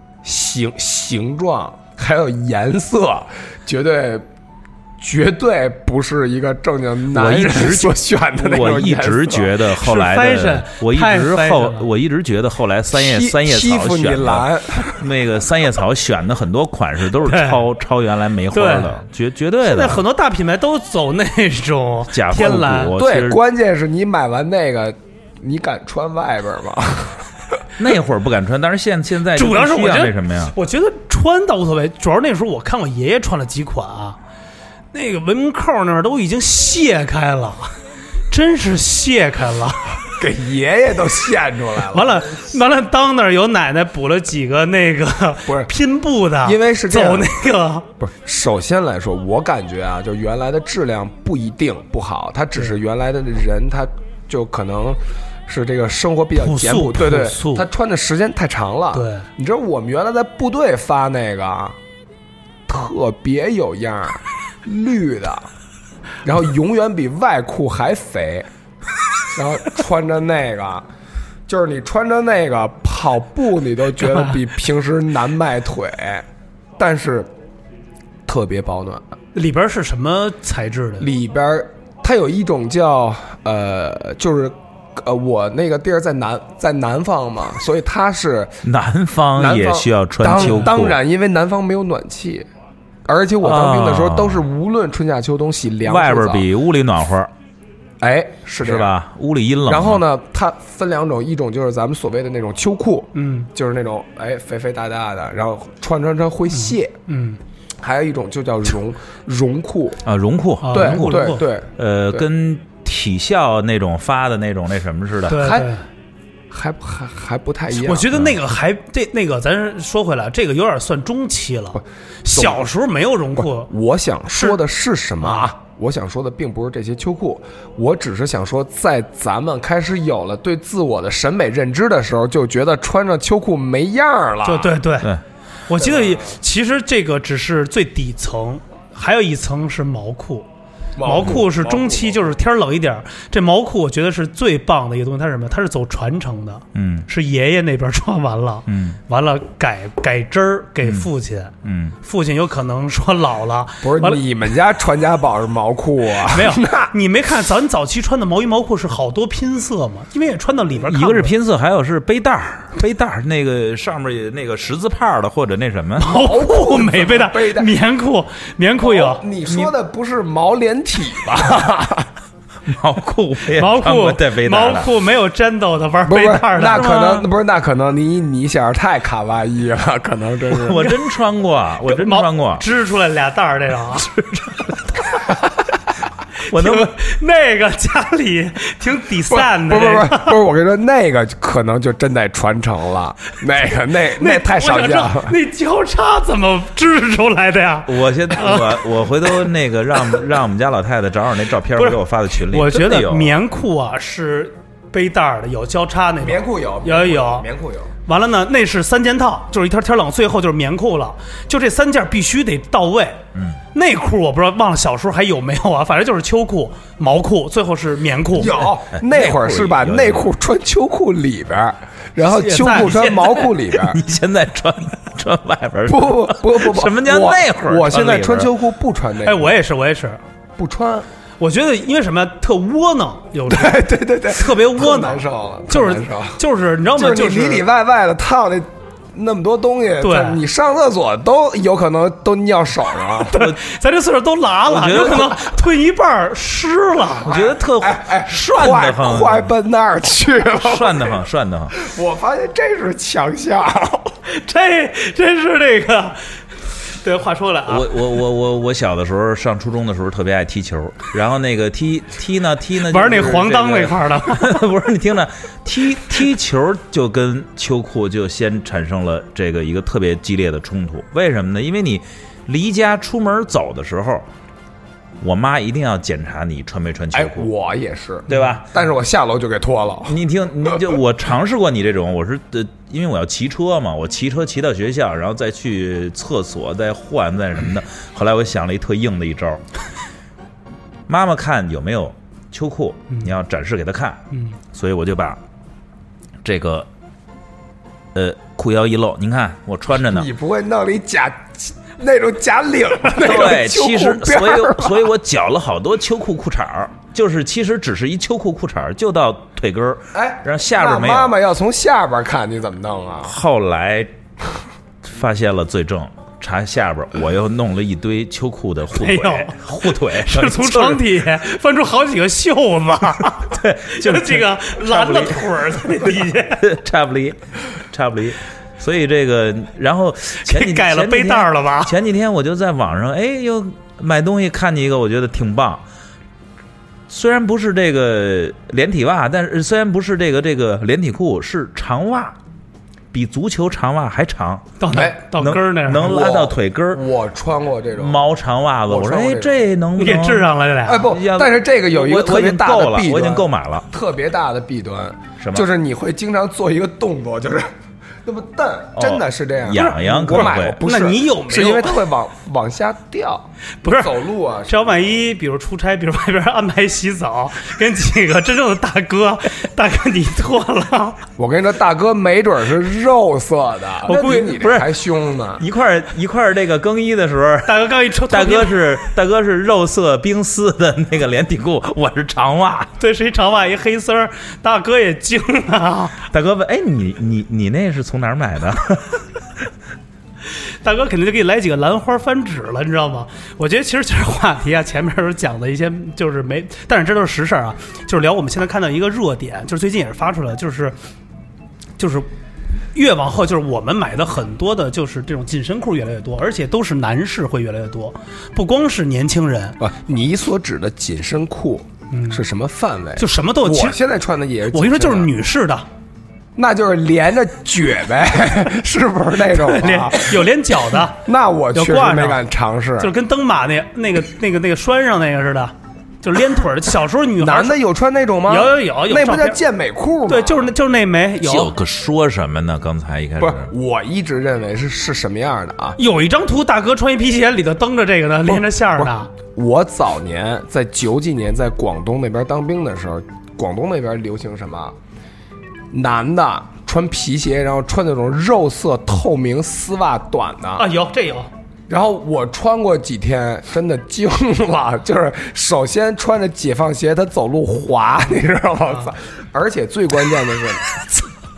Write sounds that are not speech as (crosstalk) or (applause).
形形状还有颜色，绝对。绝对不是一个正经男我一人直所选的 (laughs) 那嗯，种我一颜色直觉得后来是的 fashion，，我一太直 fashion 后了我一直觉得后来三叶欺三叶欺草负你选 (laughs) 的蓝，那个三叶草选的很多款式都是对超超原来梅花的，绝绝对现在的。很多大品牌都走那种假复天蓝，古，其对，实关键是你买完那个，你敢穿外边吗？ (laughs) 那会儿不敢穿，但是现现在就主要是必我须觉得为什么呀？我觉得穿倒无所谓，主要是那时候我看我爷爷穿了几款啊， (laughs) (laughs) 那个文扣那儿都已经卸开了，真是卸开了。给爷爷都献出来了。完了，完了，当那儿有奶奶补了几个那个不是 (laughs) 拼布的，因为是这样走那个不是，首先来说，我感觉啊，就原来的质量不一定不好，他只是原来的人，他就可能是这个生活比较朴素简朴，对对朴素，他穿的时间太长了。对，你知道我们原来在部队发那个啊，特别有样儿，绿的，然后永远比外裤还肥，然后穿着那个。就是你穿着那个跑步，你都觉得比平时难迈腿，但是特别保暖，里边是什么材质的？里边儿它有一种叫呃，就是呃，我那个地儿在南在南方嘛，所以它是南南方方也需要穿秋裤，当当然，因为南方没有暖气，而且我当兵的时候啊都是无论春夏秋冬洗凉水外边澡比屋里暖和，哎是这样？是吧？屋里阴冷。然后？呢，它分两种，一种就是咱们所谓的那种秋裤，嗯就是那种哎肥肥大大的，然后穿穿穿会泄；嗯，还有一种就叫绒绒裤，啊，绒裤，啊对绒裤绒对裤对，呃，对跟体校那种发的那种那什么似的。对还对。还还还不太一样。我觉得那个还这那个，咱说回来，这个有点算中期了。小时候没有绒裤，我想说的是什么啊？我想说的并不是这些秋裤，我只是想说，在咱们开始有了对自我的审美认知的时候，就觉得穿上秋裤没样儿了。就对对嗯对，我记得其实这个只是最底层，还有一层是毛裤。毛裤是中期，就是天儿冷一点儿，这毛裤我觉得是最棒的一个东西。它是什么？它是走传承的，嗯是爷爷那边穿完了，嗯完了改改针儿给父亲，嗯，父亲有可能说老了，不是完了你们家传家宝是毛裤啊？ (laughs) 没有，你没看咱早期穿的毛衣毛裤是好多拼色嘛，因为也穿到里边看一过，个是拼色，还有是背带儿，背带儿那个上面也那个十字牌儿的，或者那什 (laughs) 么，毛裤没背带，背带哦棉裤棉裤有，你说的不是毛连体 (laughs) 吧？毛裤我也毛穿裤过带背带毛儿的。裤没有战斗的玩不是，背不是带的，嗯那可是能吗不是，那可能你你小孩太卡哇伊了，可能真 (laughs) 是。我真穿过，我真毛穿过，织出来俩带儿这种啊。我能挺那个家里挺底散的，不这是个不是不是，我跟你说，那个可能就真得传承了，那个那那太少我想见知道了。那交叉怎么织出来的呀？我 (laughs) 先我我回头那个让让我们家老太太找找那照片不是给我发到群里。我觉真的得有棉裤啊是背带儿的，有交叉那种。棉裤有有有。棉裤有，完了呢，那是三件套，就是一天天冷，最后就是棉裤了，就这三件必须得到位。嗯，内裤我不知道，忘了小时候还有没有啊？反 (laughs) 正就是秋裤、毛裤，最后是棉裤。有 (laughs) 那会儿是把有有内裤穿秋裤里边儿，然后秋裤穿毛裤里边儿。你现在穿穿外边 (laughs) 儿不不不不不，什么叫我那会儿我现在穿穿里边儿秋裤不穿内裤，哎，我也是，我也是，不穿。 (laughs) 我觉得因为什么呀特窝囊，有时候哎，对对对，特别窝特囊，难受了就特是难受就是你知道吗？就是就你是里里外外的套那那么多东西，对你上厕所都有可能都尿手 (laughs) 上。对， (laughs) 咱这岁数都拉我了，觉得有可能退一半儿湿了。我觉得特哎哎，涮快得慌，快奔那儿去了！ (laughs) 涮得慌，涮得慌。我发现这是强项，这真是这个，对，话说来啊，我我我我我小的时候上初中的时候特别爱踢球，然后那个踢踢呢踢呢、玩那黄裆那块儿。儿的， (laughs) 不是你听着，踢踢球就跟秋裤就先产生了这个一个特别激烈的冲突。为什么呢？因为你离家出门走的时候，我妈一定要检查你穿没穿 (laughs) 秋哎，裤，我也是，对吧？但是我下楼就给脱了。你听，你就我尝试过你这种，我是呃，因为我要骑车嘛，我骑车骑到学校，然后再去厕所，再换，再什 (laughs) 么的。后来我想了一特硬的一招，妈妈看有没有秋裤，嗯你要展示给她看，嗯，所以我就把这个呃裤腰一露，您看我穿着呢你，不会弄 (laughs) 了一假那种假领的那种对，秋其实裤边所以儿我所以我绞了好多秋裤裤衩儿，就是其实只是一秋裤裤衩儿，就到腿根儿，哎，然后下边那没有。妈妈要从下边看你怎么弄啊？后来发现了罪证，查下边我又弄了一堆秋裤的护哎腿呦，护腿 (laughs) 是从床底下翻出好几个袖子，对，就是 (laughs) 这个蓝了腿儿在那底下，就是 (laughs) 差不离，差不离。所以这个，然后前几改了背带儿了吧前几天前几天我就在网上，哎，又买东西看见一个，我觉得挺棒，虽然不是这个连体袜，但是虽然不是这个这个连体裤，是长袜，比足球长袜还长，到哪哎到能根儿那儿能拉到腿根儿，我穿过哦这种，毛长袜子。我我说，穿过哎，这能不也啊能？治上了这俩。哎不要，但是这个有一个我特我已别经大够的了，弊端，我已经购买了。特别大的弊端，什么就是你会经常做一个动作，就是那么蹬，真的是这样。哦痒痒可我能买会过，不是那你有没有是因为它会往 (laughs) 往下掉，不是走路啊。这要万一，比如出差， (laughs) 比如外边安排洗澡， (laughs) 跟几个真正的大哥， (laughs) 大哥你错了， (laughs) 我跟你说，大哥没准是肉色的，我估计那比你不这是还凶呢。一块儿一块儿这个更衣的 (laughs) 时候，大哥刚一抽，大哥是大哥是肉色冰丝的那个连体裤，我是长袜。对，是一长袜一黑丝儿，大哥也惊了，大哥问：“哎，你你你那是从哪儿买 (laughs) 的？大哥肯定就给你来几个兰花翻纸了，你知道吗？我觉得其实这话题啊，前面有讲的一些就是没，但是这都是实事儿啊，就是聊我们现在看到一个热点，就是最近也是发出来，就是就是。越往后，就是我们买的很多的，就是这种紧身裤越来越多，而且都是男士会越来越多，不光是年轻人，不，啊你所指的紧身裤是什么范围？嗯就什么都有。其我实现在穿的也是，啊我跟你说，就是，女士的，那就是连着撅呗， (laughs) 是不是那种连啊？有连脚的，那我确有实挂上没敢尝试。就是跟蹬马那那个那个那个拴上那个似的，就连腿儿的。小时候女孩儿男的有穿那种吗？有有有有那不照叫片健美裤吗？对，就是那就是那枚就有个说什么呢？刚才一开始不是，我一直认为是是什么样的啊？有一张图，大哥穿一皮鞋，里头蹬着这个的，连着线儿的。我早年在九几年在广东那边当兵的时候，广东那边流行什么？男的穿皮鞋，然后穿那种肉色透明丝袜短的，啊，有这有，然后我穿过几天，真的惊了。 (laughs) 就是首先穿着解放鞋，他走路滑，你知道吗？啊操而且最关键的是，